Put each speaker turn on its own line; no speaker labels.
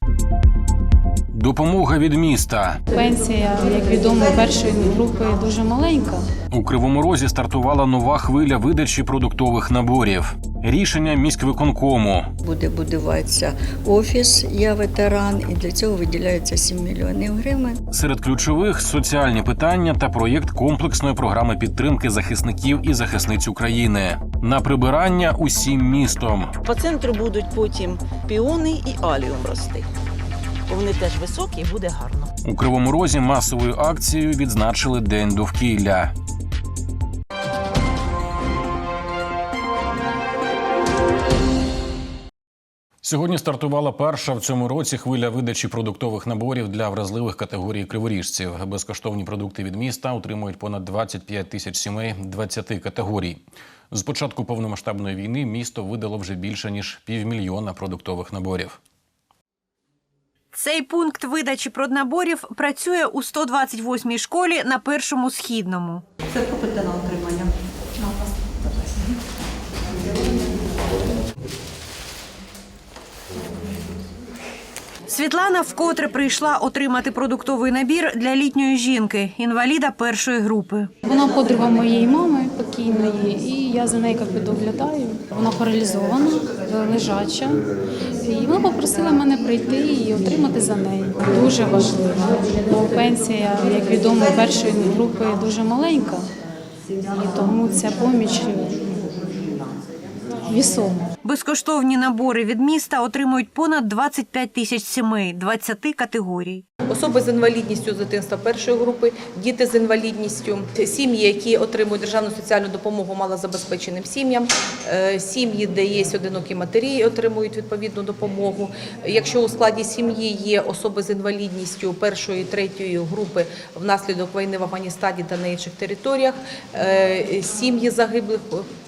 Допомога від міста
Пенсія, як відомо, першої групи дуже маленька.
у Кривому Розі стартувала нова хвиля видачі продуктових наборів. Рішення міськвиконкому.
Буде будуватися офіс, я ветеран, і для цього виділяється 7 мільйонів гривень.
Серед ключових соціальні питання та проєкт комплексної програми підтримки захисників і захисниць України на прибирання усім містом.
По центру будуть потім піони і аліум рости. Вони теж високі буде гарно.
У Кривому Розі масовою акцією відзначили День довкілля. Сьогодні стартувала перша в цьому році хвиля видачі продуктових наборів для вразливих категорій криворіжців. Безкоштовні продукти від міста отримують понад 25 тисяч сімей 20 категорій. З початку повномасштабної війни місто видало вже більше ніж півмільйона продуктових наборів.
Цей пункт видачі проднаборів працює у 128-й школі на першому східному.
Це попити на отримання.
Світлана вкотре прийшла отримати продуктовий набір для літньої жінки, інваліда першої групи.
Вона подруга моєї мами покійної, і я за нею якби доглядаю. Вона паралізована, лежача. І вона попросила мене прийти і отримати за неї. Дуже важливо, бо пенсія, як відомо, першої групи дуже маленька, і тому ця поміч вісома.
Безкоштовні набори від міста отримують понад 25 тисяч сімей 20 категорій.
Особи з інвалідністю з дитинства першої групи, діти з інвалідністю, сім'ї, які отримують державну соціальну допомогу малозабезпеченим сім'ям, е, сім'ї, де є одинокі матері, отримують відповідну допомогу. Якщо у складі сім'ї є особи з інвалідністю першої третьої групи внаслідок війни в Афганістані та на інших територіях, е, сім'ї загиблих.